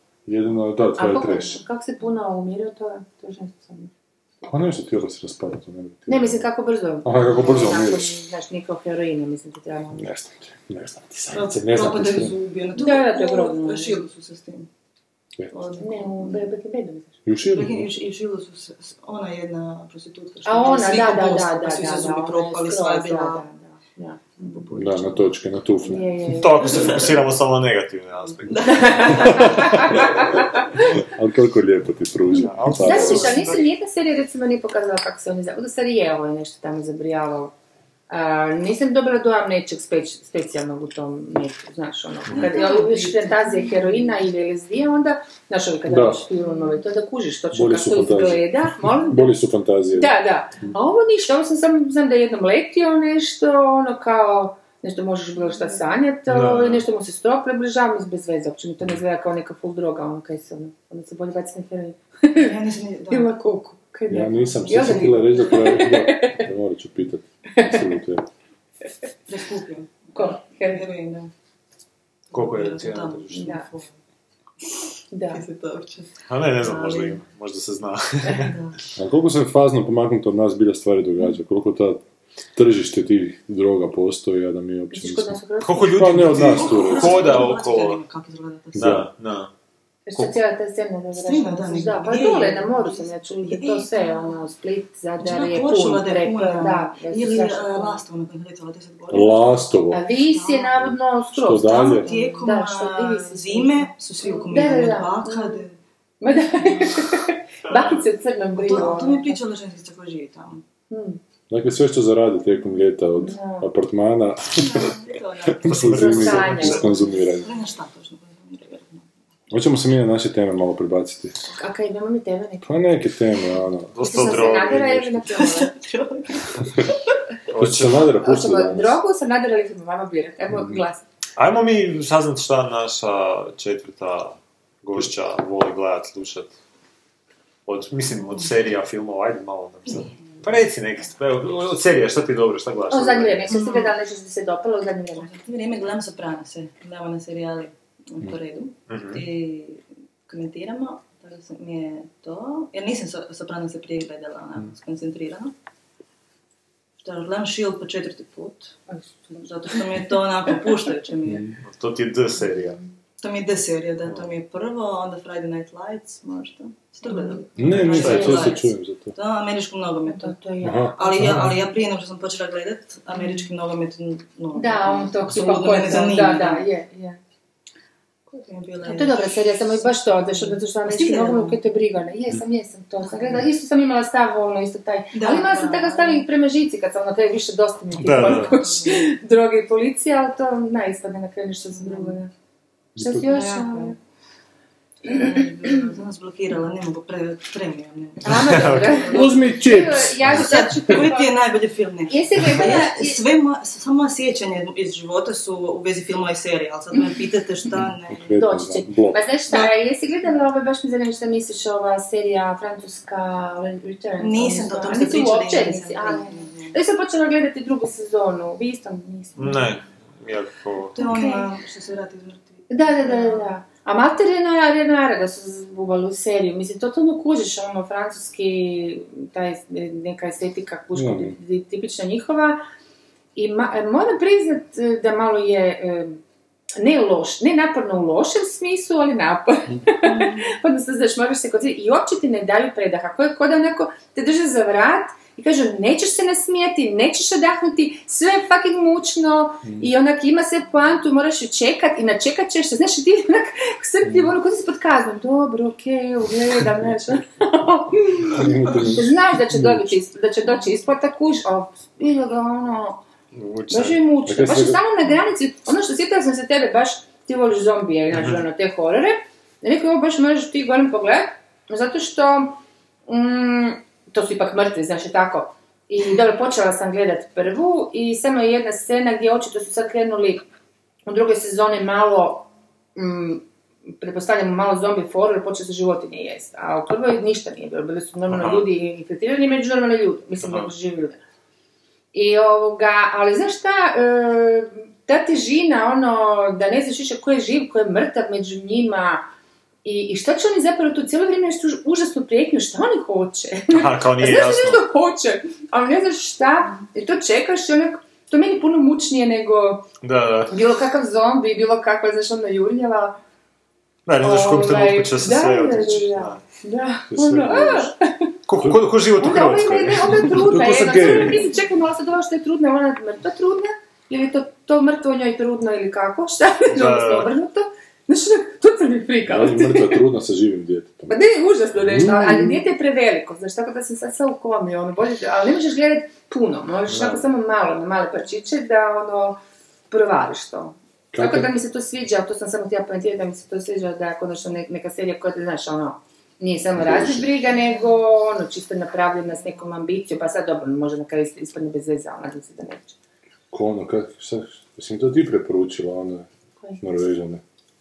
Jedino, da, A tvoje kako, treš. kako se puno umirio, to je to je nešto sam... Pa nešto tijelo se raspada, to ne bi Ne, mislim kako brzo. Aha, kako brzo Nakon, umiriš. Znaš, nije kao heroina, mislim ti treba malo. Ne znam ti, ne znam ti, sajnice, ne znam ti. Propadaju iskreno. zubi, ono to... Da, da, to je grozno. Šili su se s tim. Je. Od- Ne, u Breaking Badu misliš. I u širu. Lekin i š- I šili su se, s- ona jedna prostitutka. što A je ona, sliku da, da, da, poslala, da, da, pa Svi da, su zubi ona je propali, skroz, sva je da, bila... da, da, Da, na točke, na da. tufne. Je, je, je. To ako se fokusiramo samo na negativne aspekte. Ali koliko lijepo ti pruža. ali- Pa, Znaš da. što, nisam nijedna serija recimo nije pokazala kako se oni zapravo, u stvari je ovo nešto tamo zabrijalo A, nisam dobila dojam nečeg speć- specijalnog u tom mjestu, znaš, ono, kad je uvijek fantazije heroina ili LSD, onda, znaš, ono, kada Da. vidiš filmove, to da kužiš točno Bolje kako su to fantazije. izgleda, molim? Bolje su fantazije. Da, da. A ovo ništa, ovo sam sam, znam da je jednom letio nešto, ono kao, nešto možeš bilo šta sanjati, ali nešto mu se strop približava, mislim, bez veze, uopće mi to ne izgleda kao neka full droga, ono kaj se, ono, onda se bolje baci na heroin. Ja nisam ni- da. Ima koliko, kaj ne. Ja nisam, sve Jel da sam nije? htjela reći do kraja, da, da morat ću pitat. Apsolutno, ja. Da skupljam. Ko? Heroin. Heroin, da. Koliko je Da, cijena na da. tržištu? Da. Uf, Da. kaj se to uopće- A ne, ne znam, Ali- možda ima, možda se zna. Da. A koliko se fazno pomaknuto od nas bilja stvari događa? Koliko ta tržište tih droga postoji, a da mi uopće Misliš kod nismo... nas u Hrvatskoj? Koliko ljudi Pa ne od nas tu, recimo. hoda Ja okolo... vidim kako izgleda ta Da, da. Što cijela ta scena da Snima, da, znaš, negdje. da, pa Je, dole je. na moru sam ja čuli da to Je, sve, da. ono, Split, Zadar Znači, je ona pun, počula da je prepun, puno, da, da su ili strašno e, pun. lastovo nakon je letala 10 godina. Lastovo. A vis je navodno skroz. Što dalje? tamo. Tijekom Da, što ti a, visi. zime su svi u kombinama Da, da, od da. baka. da- Ma da. Bakice u crnom brilu. To, to mi je pričala ženskica koja živi tamo. Hmm. Dakle, sve što zaradi tijekom ljeta od Da. apartmana To je u zimi Sanje. iskonzumiraju. Ne znam šta točno. vjerojatno. Hoćemo se mi na naše teme malo prebaciti. A kaj, imamo mi tebe neko? Pa neke teme, ono. Dosta Što sam se droge. nadjera ili nešto. na pljunula? To će se nadjera pustiti Hoćemo danas. drogu, sam nadjera ili ćemo vama birat? Evo, glas. Mhm. Ajmo mi saznat šta naša četvrta gošća voli gledat, slušat. Od, mislim, od serija, filmova, ajde malo nam sad. Pa reci neke, st- evo, od serija, šta ti je dobro, šta gledaš? O, zadnje Šta vrijeme, što ste gledali nešto što ti se dopalo u zadnje vrijeme? U vrijeme gledam Sopranose, gledamo na serijali po redu Mhm. i komentiramo, tako sam- mi je to, jer nisam so, Sopranose prije gledala, onako, skoncentrirano. Tako, gledam Shield po četvrti put, zato što mi je to onako puštajuće mi je. Mm. gledaš? To ti je D serija. To mi je D serija, da, to mi je prvo, onda Friday Night Lights, možda. Ste to gledali? Ne, Friday nisam, Night sve se Lights. čujem za to. To je američkom nogometu. To, to je ja. Aha. Ali ja, ali ja prije nego što sam počela gledat američki nogomet, no, Da, on to apsolutno mene zanima. Da, da, je, je. Koja je Pa bila A To je dobra serija, samo i baš to, da što zato što Jesi američki gledala? nogomet kaj te briga, ne, Mm. jesam, jesam, to sam gledala, isto sam imala stav, ono, isto taj, Da, ali imala sam da. takav stav i prema žici, kad sam na kraju više dosta mi je Da, da, da. koš, droge i policija, ali to najispadne na kraju nešto sam drugo, Mm. da. Šta si još? Jako ovaj? je. Sam nas blokirala, ne mogu pre, premium. Ne. mogu. Ama dobro. Uzmi čips! Ja ću sad ću Koji ti je najbolji film neki? Jesi gledala, Ja, sve moja, samo sjećanja iz života su u vezi filmova i serija, ali sad me pitate šta ne... Konkretno, doći će. da, blok. Pa znaš šta, jesi gledala, ovo baš mi zanima šta misliš, ova serija francuska Returns? Nisam, da, o odnosno, tom ste nisi pričali. Uopće ja nisi, nisam a gledala. ne. Ja sam počela gledati drugu sezonu, vi isto nisam. Ne, jako... To je ono što se vrati iz mrtvih. Da, da, da, da, da. A mater Renara, Renara da su zbubali u seriju. Mislim, to totalno kužiš, ono, francuski, taj, neka estetika kuška, Mhm. ti- tipična njihova. I ma- e, moram priznat e, da malo je, e, ne loš, ne naporno u lošem smislu, ali napor. Odnosno, znaš, moraš se koncentrati i uopće ti ne daju predaha. Ko je kod onako, te drže za vrat i kažu, nećeš se nasmijeti, nećeš odahnuti, sve je fucking mučno, i onak ima sve poantu, moraš ju čekat i načekat ćeš se, znaš i ti onak srpljiv, ono kod si pod kaznom, dobro, okej, evo, gledam, znaš. znaš da će, dobiti, isp- da će doći isplata kuž, a bilo ga ono, Vuče. baš je mučno, Dakle, baš je sve- samo na granici, ono što sjetila sam se tebe, baš ti voliš zombije, znaš, ono, te horore, rekao, ovo baš možeš ti golim pogled, zato što, mm, to su ipak mrtvi, znaš, i tako. I dobro, počela sam gledat prvu i samo je jedna scena gdje očito su sad krenuli u drugoj sezoni malo, mm, pretpostavljam malo zombi horror, počeli su životinje jest. A u prvoj ništa nije bilo, bili su normalno Aha. ljudi infiltrirani među normalne ljude, mislim, Aha. među živi ljude. I ovoga, ali znaš šta, e, ta težina, ono, da ne znaš više ko je živ, ko je mrtav među njima, i, i šta će oni zapravo tu cijelo vrijeme nešto už- užasnu prijetnju, šta oni hoće? Aha, kao nije Znaš da jasno. nešto hoće, ali ne znaš šta, i to čekaš i onak, to je meni puno mučnije nego Da, da. bilo kakav zombi, bilo kakva, znaš, ono jurnjava. Da, ne znaš koliko Ovaj, trenutku će se da, sve da, da, otići. da. Da. Da, Sve ono, a, možeš. Ko, ko, ko život u onda ovo Hrvatskoj? je, ne, onda je trudna, Koliko sam jedno, gej. samo mislim, čekaj, malo sad ovo što je trudna, ona je mrtva trudna, ili je to, to mrtvo njoj trudno ili kako, šta, Da, da, da. odnosno obrnuto. Znaš, onak, totalni frikao. Ja je mrtva trudna sa živim djetetom. Pa ne, užasno nešto, ali- ali dijete je preveliko, znaš, tako da se sad sve ukomi, ono, bolje, ali ne možeš gledat puno, možeš tako samo malo, na male parčiće, da, ono, provališ to. Kako- Tako da mi se to sviđa, to sam samo htjela poentirati, da mi se to sviđa da je konačno ne- neka serija koja, te, znaš, ono, nije samo razred briga, nego ono, čisto napravljena s nekom ambicijom, pa sad dobro, možda na kraju ist- ispadne bez veze, ali nadam se da neće. Ko ono, kak, šta, jesi mi to ti preporučila, one Koji? Norvežane?